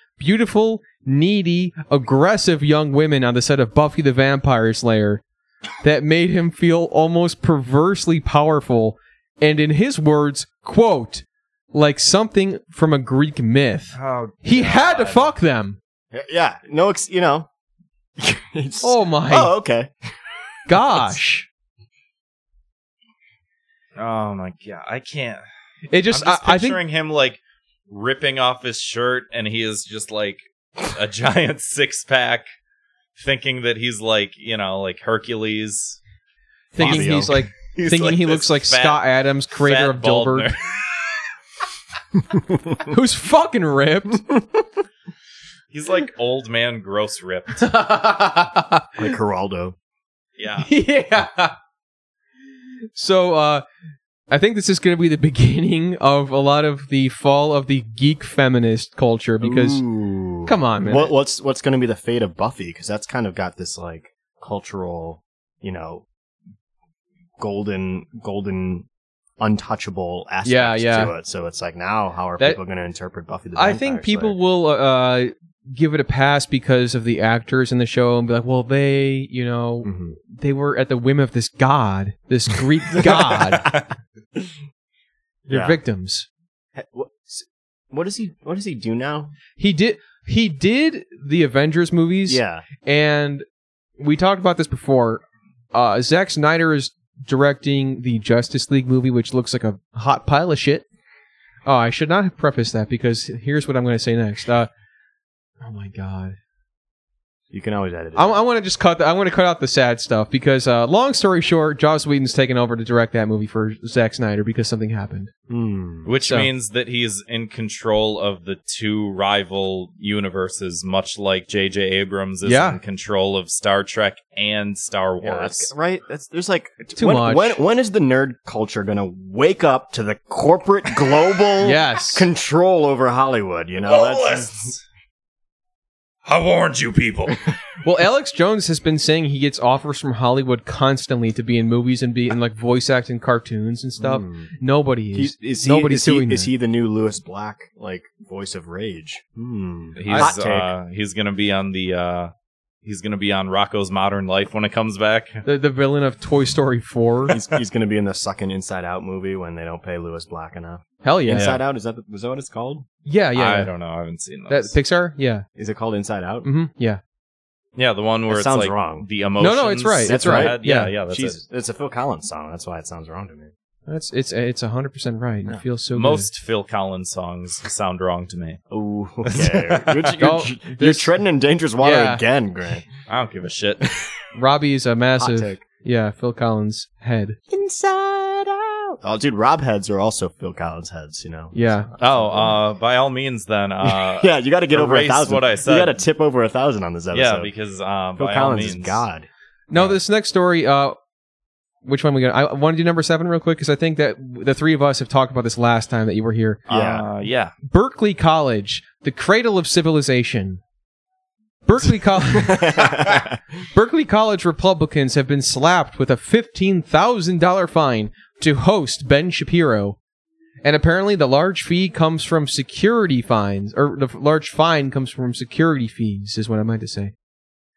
beautiful, needy, aggressive young women on the set of Buffy the Vampire Slayer that made him feel almost perversely powerful, and in his words, quote, like something from a Greek myth. Oh, He had to God. fuck them. yeah. No, ex- you know. It's- Oh my Oh, okay. gosh! Oh my god, I can't. It just, I'm just I, I think picturing him like ripping off his shirt, and he is just like a giant six pack, thinking that he's like you know like Hercules. thinking Fabio. he's like He's thinking he this looks like fat- Scott Adams, creator fat of bald Dilbert, man. who's fucking ripped. He's like old man, gross ripped. Like Geraldo. Yeah, yeah. So uh I think this is going to be the beginning of a lot of the fall of the geek feminist culture because Ooh. come on, man. What, what's what's going to be the fate of Buffy? Because that's kind of got this like cultural, you know, golden, golden, untouchable aspect Yeah, yeah. to it. So it's like now, how are That- people going to interpret Buffy? The I Vampire think people Slayer? will uh give it a pass because of the actors in the show and be like, "Well, they, you know, Mhm. they were at the whim of this god, this Greek god. They're Yeah. victims." Hey, what- s- What does he? What does he do now? He did he did the Avengers movies. Yeah, And we talked about this before. Uh, Zack Snyder is directing the Justice League movie, which looks like a hot pile of shit. Oh, I should not have prefaced that because here's what I'm going to say next. Uh, oh my god. You can always edit it. I, want to just cut. The, I want to cut out the sad stuff because, uh, long story short, Joss Whedon's taken over to direct that movie for Zack Snyder because something happened. Hmm. Which So- means that he's in control of the two rival universes, much like J.J. Abrams is Yeah. in control of Star Trek and Star Wars. Yeah, that's, right. That's there's like Too when, much. When, when is the nerd culture gonna wake up to the corporate global Yes. control over Hollywood? You know, I warned you people. well, Alex Jones has been saying he gets offers from Hollywood constantly to be in movies and be in like voice acting cartoons and stuff. Hmm. Nobody He- is. Is, he, Nobody's is he- doing is that. he the new Lewis Black, like voice of rage? Hmm. Hot He's take. uh, he's gonna be on the uh, he's gonna be on Rocco's Modern Life when it comes back. The, the villain of Toy Story Four. he's he's gonna be in the sucking Inside Out movie when they don't pay Lewis Black enough. Hell yeah. Inside Out is that the, was that what it's called? Yeah, yeah. I yeah. don't know. I haven't seen That those. Pixar. Yeah. Is it called Inside Out? hmm Yeah. yeah, the one where That it's sounds like wrong. the emotions. no, it's right, it's in the right. head. Yeah, Yeah. yeah, that's Jesus, it's a Phil Collins song. That's why it sounds wrong to me. That's it's it's hundred percent right. Yeah. It feels so it. good. Most Phil Collins songs sound wrong to me. Ooh, okay. you're, you're, Don't- you're this- treading in dangerous water Yeah. again, Grant. I don't give a shit. Robbie's a Hot massive. take. Yeah, Phil Collins head. Inside out. Oh, dude, Rob heads are also Phil Collins heads. You know. Yeah. Oh, uh, by all means, then. Uh, yeah. You got to get over a erase thousand. what I said. You got to tip over a thousand on this episode. yeah, because uh, Phil by all Collins means, is God. No, this next story. Uh, which one we gonna? I want to do number seven real quick because I think that the three of us have talked about this last time that you were here. Yeah, uh, yeah. Berkeley College, the cradle of civilization. Berkeley College. Yeah. Berkeley College Republicans have been slapped with a $15,000 fine to host Ben Shapiro. And apparently the large fee comes from security fines or the f- large fine comes from security fees is what I meant to say.